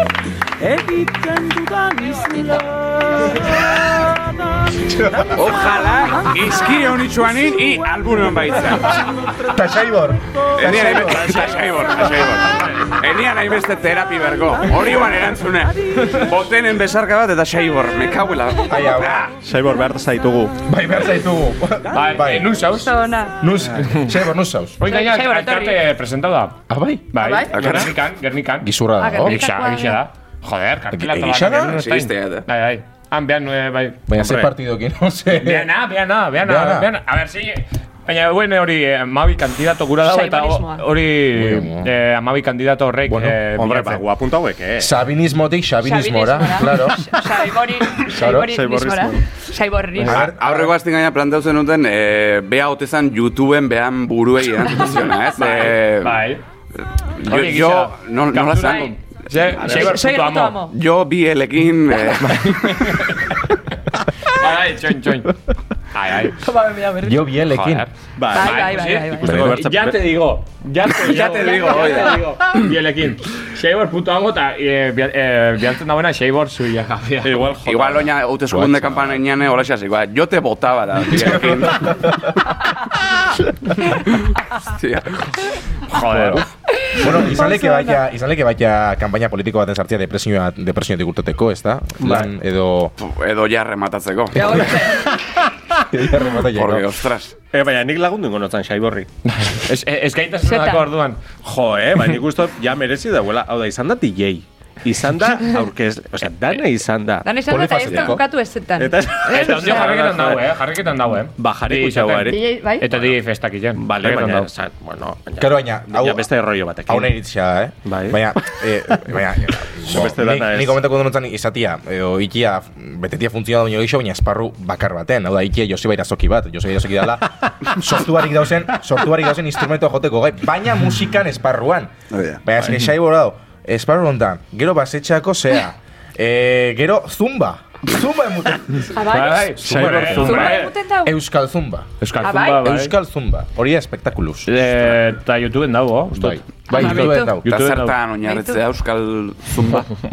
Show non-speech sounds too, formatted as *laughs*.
Egiten dudan izlana Ojalá izkire honitxuanin i albunon baitza. Eta Xaibor. Enian hainbeste, saibor, saibor. Enian hainbeste terapi bergo. Hori guan erantzune. Botenen besarka bat eta saibor, mekabuela. Ai, hau. Saibor behar zaitugu. Bai, behar zaitugu. Bai, Bai. bai. nun zauz? Oso ona. Nus, Xaibor, nus zauz. Hoi gaina, Sai, bora, etorri. alkate presentau da. Ah, bai? Bai, bai? Gernikan, Gernikan. Gizurra Ah, dago. gernika. Egisa, egisa da. eh? Joder, eh? kartela Egisa da? eta bakarrik ez da. Existe, eta. Bai, bai. Han, behan, eh, bai. Baina ze Hombre. partidokin, no sé. Beana, beana, beana, Beana. beana. A ber, si... Baina, bueno, hori, eh, amabi kandidato gura dago, eta Saibonismoa. hori, Bueno. eh, amabi kandidato horrek, Bueno, eh, Hombre, ba, bilatzen. guapunta hauek, eh? Sabinismotik, sabinismora, *laughs* claro. Saibori, Saiborismora. saibori, saibori. Aurreko azten gaina plantau zen duten, e, bea hote zen YouTubeen behan buruei erantzuziona, ez? E, Bai. Jo, Hori jo, gisa. no, nola Kaptura- zango? Ze- Seibar Soy puto el puto amo. amo. Jo bi elekin, eh, Ai, ai, txoin, txoin. Ai, ai. Toma, me voy a ver. Jo bielekin. Joder. Bai, bai, bai, bai, bai. Ikusteko, Bai. Ya te digo. Ya te, *laughs* ya te digo. Ya te Bielekin. Seibor puto amo eta eh, bia- eh, bialtzen dagoena Seibor zuia. Igual, joder. igual oina haute eskunde kampanean hola xasik, ba, jo te botaba da. bi elekin. Hostia. Joder. Bueno, izan leke baita, izan leke baita kanpaina politiko baten sartzea depresioa, depresioetik urteteko, ez da? Lan edo... Edo jarre matatzeko. Porque, Porque ostras. Eh, baina nik lagundu ingo notzan Saiborri. Ez, ez gaitasunako Zeta. orduan. Jo, eh, baina nik uste dut, ja merezi dauela. Hau da, izan da DJ. Izan da, aurkez, osea, dana izan da. Dan esan eta ez da Polifaziko. bukatu ezetan. *laughs* Eta, Ah, Eta ondio jarriketan dago, eh? Jarriketan dago, eh? Ba, jarriko Di- izango ere. DJ, bai? Eta di festak izan. Bale, baina, zan, bueno, baina, Claro, baina, hau- ja beste rollo batekin. Hau nahi iritzia da, eh? Bai. Baina, eh, baina... bo, beste dana nik- ez. Nik komentako denutzen izatia, edo eh, ikia, betetia funtziona baino gehiago, baina esparru bakar baten. Hau da, ikia Joseba Irazoki bat. Joseba Irazoki dela, sortu barik dauzen, sortu barik dauzen instrumentoa joteko gai. Baina musikan esparruan. Hori da. Baina, azken xai bora dau, esparru hontan, gero basetxako zea, eh, gero zumba. Zumba emuten. Ah, bai. Saibor Zumba zumba. eh? emuten dau. Euskal zumba. Euskal Ah, bai? zumba, bai. Euskal zumba. Hori da espektakuluz. Eh, Eta YouTubeen dago, ustut. Bai, bai, Ah, YouTube baitu. dau. Eta YouTube zertan oinarritzea euskal zumba.